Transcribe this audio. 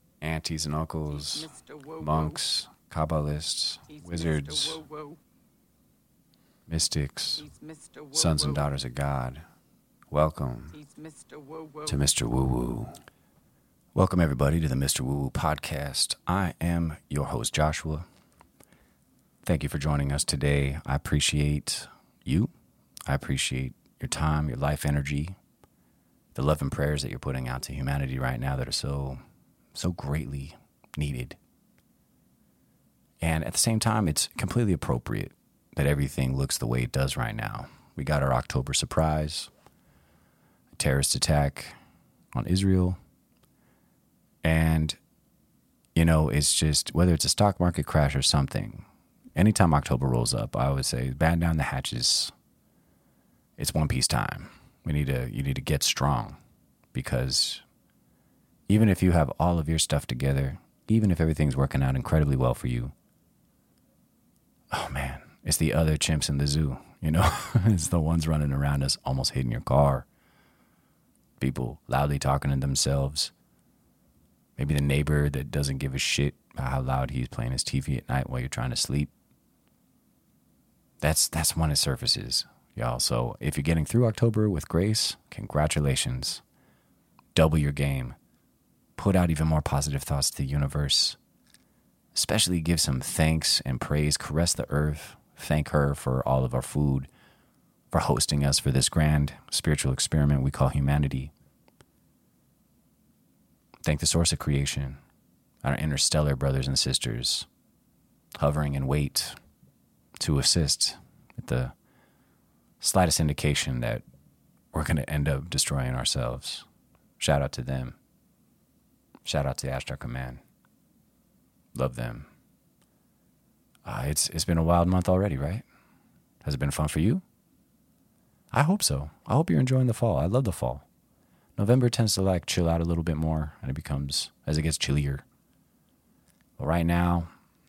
aunties and uncles, Mr. Woo Woo. monks, Kabbalists, wizards, Mr. Woo Woo. mystics, He's Mr. Woo sons and daughters of God? Welcome He's Mr. Woo Woo. to Mr. Woo Woo. Welcome, everybody, to the Mr. Woo Woo podcast. I am your host, Joshua. Thank you for joining us today. I appreciate you. I appreciate your time, your life energy, the love and prayers that you're putting out to humanity right now that are so, so greatly needed. And at the same time, it's completely appropriate that everything looks the way it does right now. We got our October surprise, a terrorist attack on Israel. And, you know, it's just whether it's a stock market crash or something, anytime October rolls up, I always say, batten down the hatches. It's one piece time. We need to you need to get strong because even if you have all of your stuff together, even if everything's working out incredibly well for you, oh man, it's the other chimps in the zoo, you know? it's the ones running around us almost hitting your car. People loudly talking to themselves. Maybe the neighbor that doesn't give a shit about how loud he's playing his TV at night while you're trying to sleep. That's that's when it surfaces, y'all. So if you're getting through October with grace, congratulations. Double your game. Put out even more positive thoughts to the universe. Especially give some thanks and praise. Caress the earth. Thank her for all of our food, for hosting us for this grand spiritual experiment we call humanity. Thank the source of creation, our interstellar brothers and sisters, hovering in wait to assist at the slightest indication that we're going to end up destroying ourselves. Shout out to them. Shout out to Ashtar Command. Love them. Uh, it's it's been a wild month already, right? Has it been fun for you? I hope so. I hope you're enjoying the fall. I love the fall. November tends to like chill out a little bit more, and it becomes as it gets chillier. But right now,